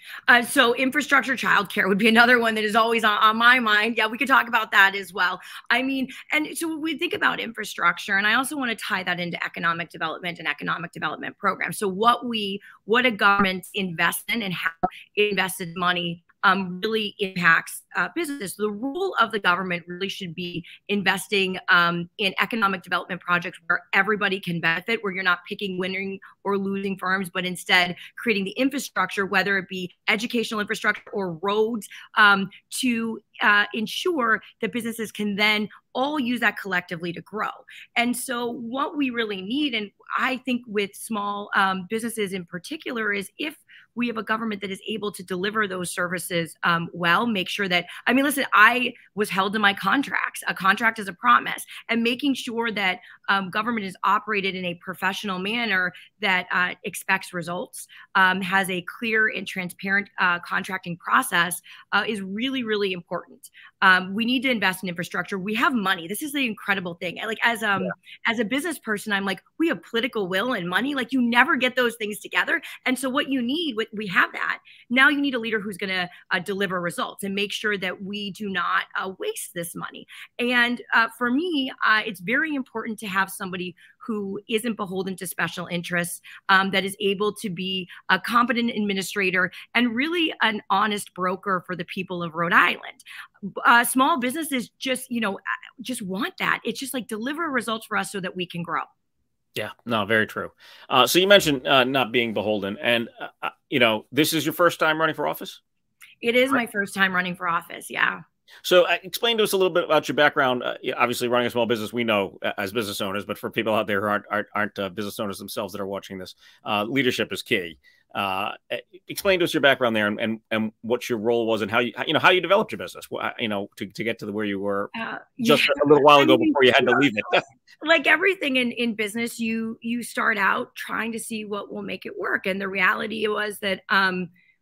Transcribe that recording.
Uh, so infrastructure childcare would be another one that is always on, on, my mind. Yeah, we could talk about that as well. I mean, and so we think about infrastructure, and I also want to tie that into economic development and economic development programs. So what we, what a government invests in and how invested money um, really impacts uh, businesses. The role of the government really should be investing um, in economic development projects where everybody can benefit, where you're not picking winning or losing firms, but instead creating the infrastructure, whether it be educational infrastructure or roads, um, to uh, ensure that businesses can then all use that collectively to grow. And so, what we really need, and I think with small um, businesses in particular, is if we have a government that is able to deliver those services um, well, make sure that, I mean, listen, I was held to my contracts. A contract is a promise, and making sure that um, government is operated in a professional manner that uh, expects results, um, has a clear and transparent uh, contracting process uh, is really, really important. Um, we need to invest in infrastructure. We have money. This is the incredible thing. Like as um yeah. as a business person, I'm like, we have political will and money. Like you never get those things together. And so what you need, we have that. Now you need a leader who's going to uh, deliver results and make sure that we do not uh, waste this money. And uh, for me, uh, it's very important to have somebody who isn't beholden to special interests, um, that is able to be a competent administrator and really an honest broker for the people of Rhode Island. Uh, small businesses just, you know, just want that. It's just like deliver results for us so that we can grow. Yeah, no, very true. Uh, so you mentioned uh, not being beholden, and uh, uh, you know, this is your first time running for office. It is my first time running for office. Yeah. So, uh, explain to us a little bit about your background. Uh, obviously, running a small business, we know uh, as business owners, but for people out there who aren't aren't, aren't uh, business owners themselves that are watching this, uh, leadership is key. Uh, explain to us your background there and, and, and what your role was and how you you know how you developed your business. You know to, to get to the, where you were just yeah. a little while ago before you had to leave it. like everything in in business, you you start out trying to see what will make it work, and the reality was that. um